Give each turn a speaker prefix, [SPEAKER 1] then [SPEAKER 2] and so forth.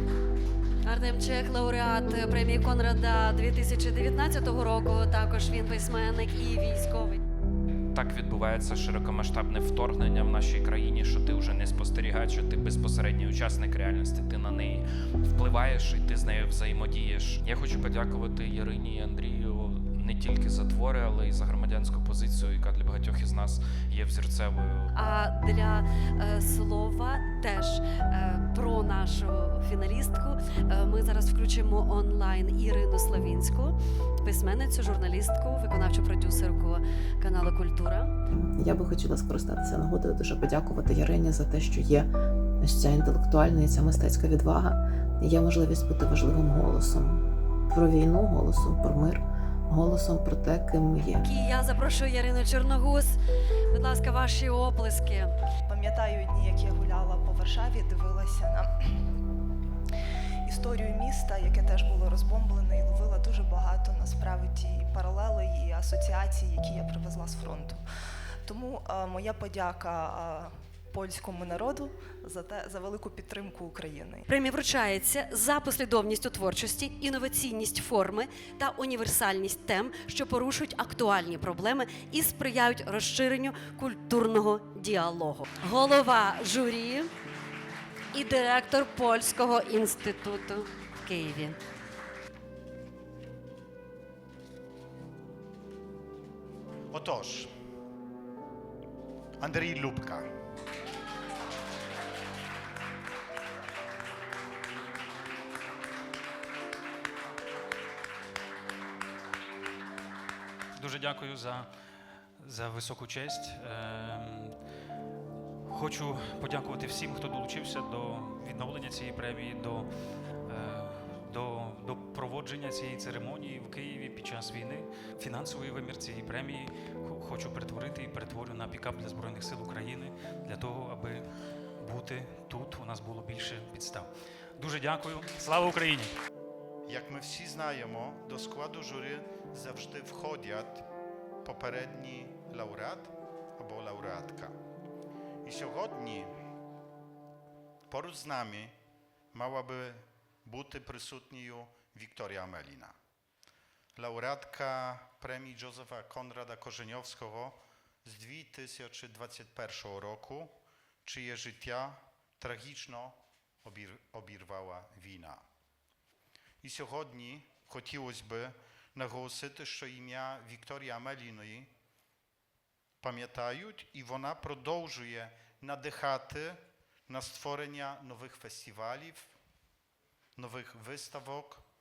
[SPEAKER 1] Артем Чех, лауреат премії Конрада 2019 року. Також він письменник і військовий.
[SPEAKER 2] Так відбувається широкомасштабне вторгнення в нашій країні, що ти вже не спостерігач, що ти безпосередній учасник реальності, ти на неї впливаєш і ти з нею взаємодієш. Я хочу подякувати Ярині і Андрію не тільки за твори, але й за громадянську позицію, яка для багатьох із нас є взірцевою.
[SPEAKER 1] А для е, слова теж е, про нашу фіналістку е, ми зараз включимо онлайн Ірину Славінську, письменницю, журналістку, виконавчу продюсерку каналу Культура.
[SPEAKER 3] Я би хотіла скористатися нагодою, дуже подякувати Ярині за те, що є ось ця інтелектуальна і ця мистецька відвага. Є можливість бути важливим голосом про війну, голосом про мир, голосом про те, ким ми є.
[SPEAKER 1] І я запрошую Ярину Чорногуз. Будь ласка, ваші оплески.
[SPEAKER 4] Пам'ятаю дні, як я гуляла по Варшаві, дивилася на історію міста, яке теж було розбомблене, і ловила дуже багато насправді паралелей і асоціацій, які я привезла з фронту. Тому е, моя подяка е, польському народу за те за велику підтримку України.
[SPEAKER 1] Премія вручається за послідовність у творчості, інноваційність форми та універсальність тем, що порушують актуальні проблеми і сприяють розширенню культурного діалогу. Голова журі і директор польського інституту в Києві.
[SPEAKER 5] Отож, Андрій Любка.
[SPEAKER 6] Дуже дякую за, за високу честь. Ем, Хочу подякувати всім, хто долучився до відновлення цієї премії, до, е, до, до проводження цієї церемонії в Києві під час війни. Фінансовий вимір цієї премії хочу перетворити і перетворю на пікап для Збройних сил України для того, аби бути тут. У нас було більше підстав. Дуже дякую. Слава Україні!
[SPEAKER 5] Як ми всі знаємо, до складу журі завжди входять попередній лауреат або лауреатка. І сьогодні поруч з нами мала би бути присутньою Вікторія Амеліна, лауреатка премії Джозефа Конрада Корzenьowskiego з 2021 року, чиє життя трагічно обірвала війна. І сьогодні хотілося б наголосити, що ім'я Вікторія Меліної пам'ятають, і вона продовжує надихати на створення нових фестивалів, нових виставок